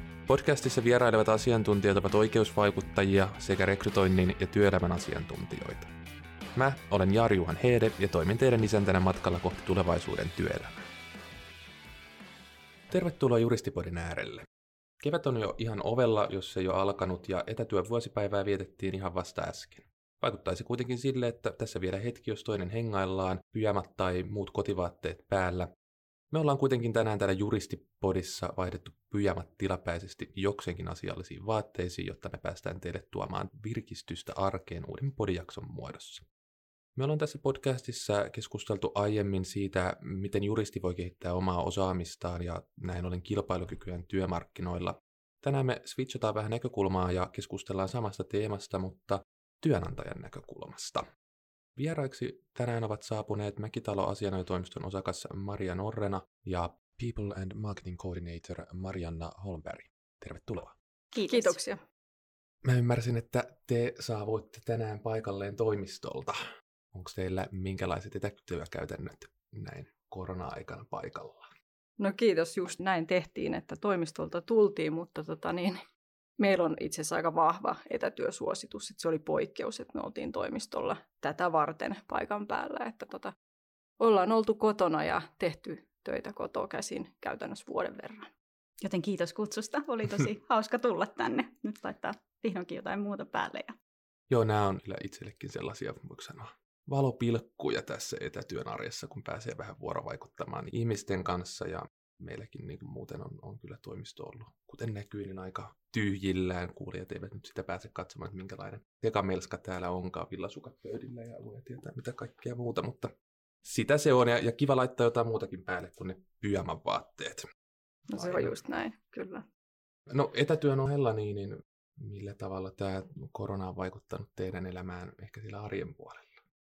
Podcastissa vierailevat asiantuntijat ovat oikeusvaikuttajia sekä rekrytoinnin ja työelämän asiantuntijoita. Mä olen Jari-Juhan Heede ja toimin teidän isäntänä matkalla kohti tulevaisuuden työelämää. Tervetuloa Juristipodin äärelle. Kevät on jo ihan ovella, jos ei jo alkanut, ja etätyövuosipäivää vietettiin ihan vasta äsken. Vaikuttaisi kuitenkin sille, että tässä vielä hetki, jos toinen hengaillaan, pyjamat tai muut kotivaatteet päällä. Me ollaan kuitenkin tänään täällä Juristipodissa vaihdettu pyjamat tilapäisesti jokseenkin asiallisiin vaatteisiin, jotta me päästään teille tuomaan virkistystä arkeen uuden podijakson muodossa. Me ollaan tässä podcastissa keskusteltu aiemmin siitä, miten juristi voi kehittää omaa osaamistaan ja näin ollen kilpailukykyään työmarkkinoilla. Tänään me switchataan vähän näkökulmaa ja keskustellaan samasta teemasta, mutta työnantajan näkökulmasta. Vieraiksi tänään ovat saapuneet Mäkitalo asianajotoimiston osakas Maria Norrena ja People and Marketing Coordinator Marianna Holmberg. Tervetuloa. Kiitos. Kiitoksia. Mä ymmärsin, että te saavuitte tänään paikalleen toimistolta. Onko teillä minkälaiset etätyökäytännöt näin korona-aikana paikalla? No kiitos, just näin tehtiin, että toimistolta tultiin, mutta tota niin, meillä on itse asiassa aika vahva etätyösuositus, että se oli poikkeus, että me oltiin toimistolla tätä varten paikan päällä, että tota, ollaan oltu kotona ja tehty töitä kotoa käsin käytännössä vuoden verran. Joten kiitos kutsusta, oli tosi hauska tulla tänne. Nyt laittaa vihdoinkin jotain muuta päälle. Ja... Joo, nämä on kyllä itsellekin sellaisia, voiko sanoa, valopilkkuja tässä etätyön arjessa, kun pääsee vähän vuorovaikuttamaan ihmisten kanssa ja meilläkin niin kuin muuten on, on kyllä toimisto ollut, kuten näkyy, niin aika tyhjillään. Kuulijat eivät nyt sitä pääse katsomaan, että minkälainen tekamelska täällä onkaan, villasukat pöydillä ja voi tietää mitä kaikkea muuta, mutta sitä se on ja, ja kiva laittaa jotain muutakin päälle kuin ne pyjaman vaatteet. No se on just näin, kyllä. No etätyön ohella niin, niin millä tavalla tämä korona on vaikuttanut teidän elämään ehkä sillä arjen puolella?